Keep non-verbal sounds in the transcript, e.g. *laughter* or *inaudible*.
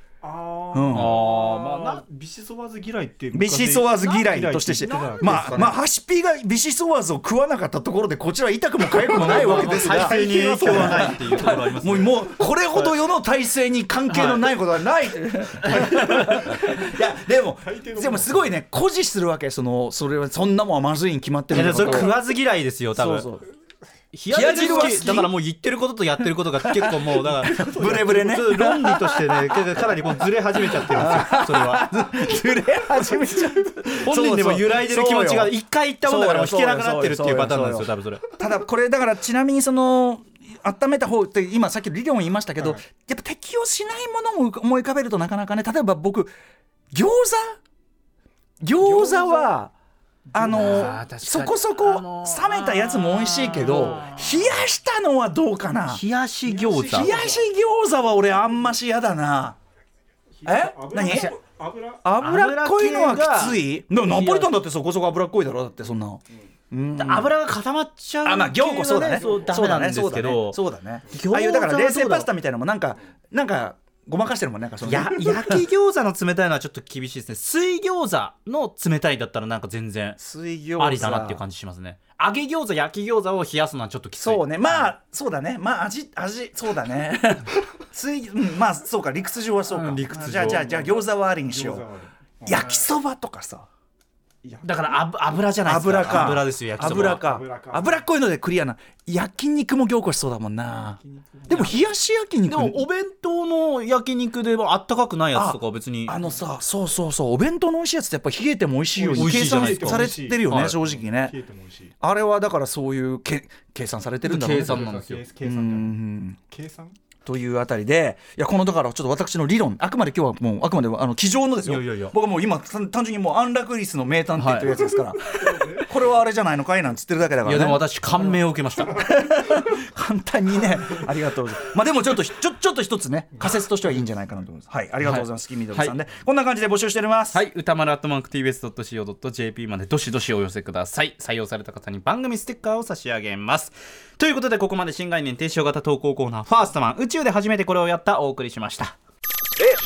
あうーん、あーまあなビシソワーズ嫌いってビシソワーズ嫌いとしてしてなんでまあまあハシピがビシソワーズを食わなかったところでこちら痛くも痒くもないわけですが再生に影響はないっていうところありますもうねもうこれほど世の体制に関係のないことはない、い、 *laughs* やでも抵のものでもすごいね誇示するわけそのそれはそんなもんはまずいに決まっているやんでだもそとれか食わず嫌いですよ多そう分そう冷や汁は冷や好汁は好ききだからもう言ってることとやってることが結構もうだ *laughs* からブレブレねちょっと論理としてねかかなりもうずれ始めちゃってるんですよそれは *laughs* ずれ始めちゃう本人でも揺らいでる気持ちがそうよ一回言ったもんだからもう引けなくなってるっていうパターンなんですよ多分それただこれだからちなみにその温めた方って今さっき理論言いましたけど、はいやっぱ適用しないものも思い浮かべるとなかなかね例えば僕餃子餃子はああー確のかにそこそあのこー冷めたやつも美味しいけど冷やしたのはどうかな冷やし餃冷やし餃子は俺あんまし嫌だなえ油何油脂っこいのは油系きがついでもナポリタンだってそこそこ脂っこいだろだってそんなうん油が固まっちゃうあまあ凝固そうだねそうダメなんですけどそうだねそうだね餃子ああいうだから冷製パスタはどうだろうみたいなのもなんかなんかごまかしてるもんねなんかそのや焼き餃子の冷たいのはちょっと厳しいですね水餃子の冷たいだったらなんか全然水餃子ありだなっていう感じしますね揚げ餃子焼き餃子を冷やすのはちょっときついそうねまあそうだねまあ味味そうだ *laughs* ね水うんまあそうか理屈上はそうかうん理屈上じゃあじゃあじゃあ餃子はありにしよ餃子うはある焼きそばとかさ焼きだから油油じゃないですか油か油ですよ焼きそばは油か油か油っこいのでクリアな焼肉も凝固しそうだもんなでも冷やし焼肉でもお弁当の焼肉でもあったかくないやつとかは別にあのさそうそうそうお弁当の美味しいやつってやっぱ冷えても美味しいように美味し計いじゃ算ないですかされてるよ美ね味しい正直冷えねても美味しいあれはだからそういうけ計算されてるんだろうね計算なんですよ計計う算じゃないん計算というあたりでいやこのだからちょっと私の理論あくまで今日はもうあくまであの机上のですよいやいやいや僕はもう今単単純にもう安楽率の名探偵というやつですから、 *laughs* これはあれじゃないのかいなんつってるだけだかいら、ね、やでも私感銘を受けました簡単にね、ありがとうございます。まあでもちょっとひちょちょっと一つね、仮説としてはいいんじゃないかなと思います。はい、ありがとうございます。月見鳥さんで、こんな感じで募集しております。はい歌丸アットマーク TBS.CO.JP までどしどしお寄せください採用された方に番組ステッカーを差し上げますということでここまで新概念提唱型投稿コーナーファーストマン宇宙で初めてこれをやったお送りしました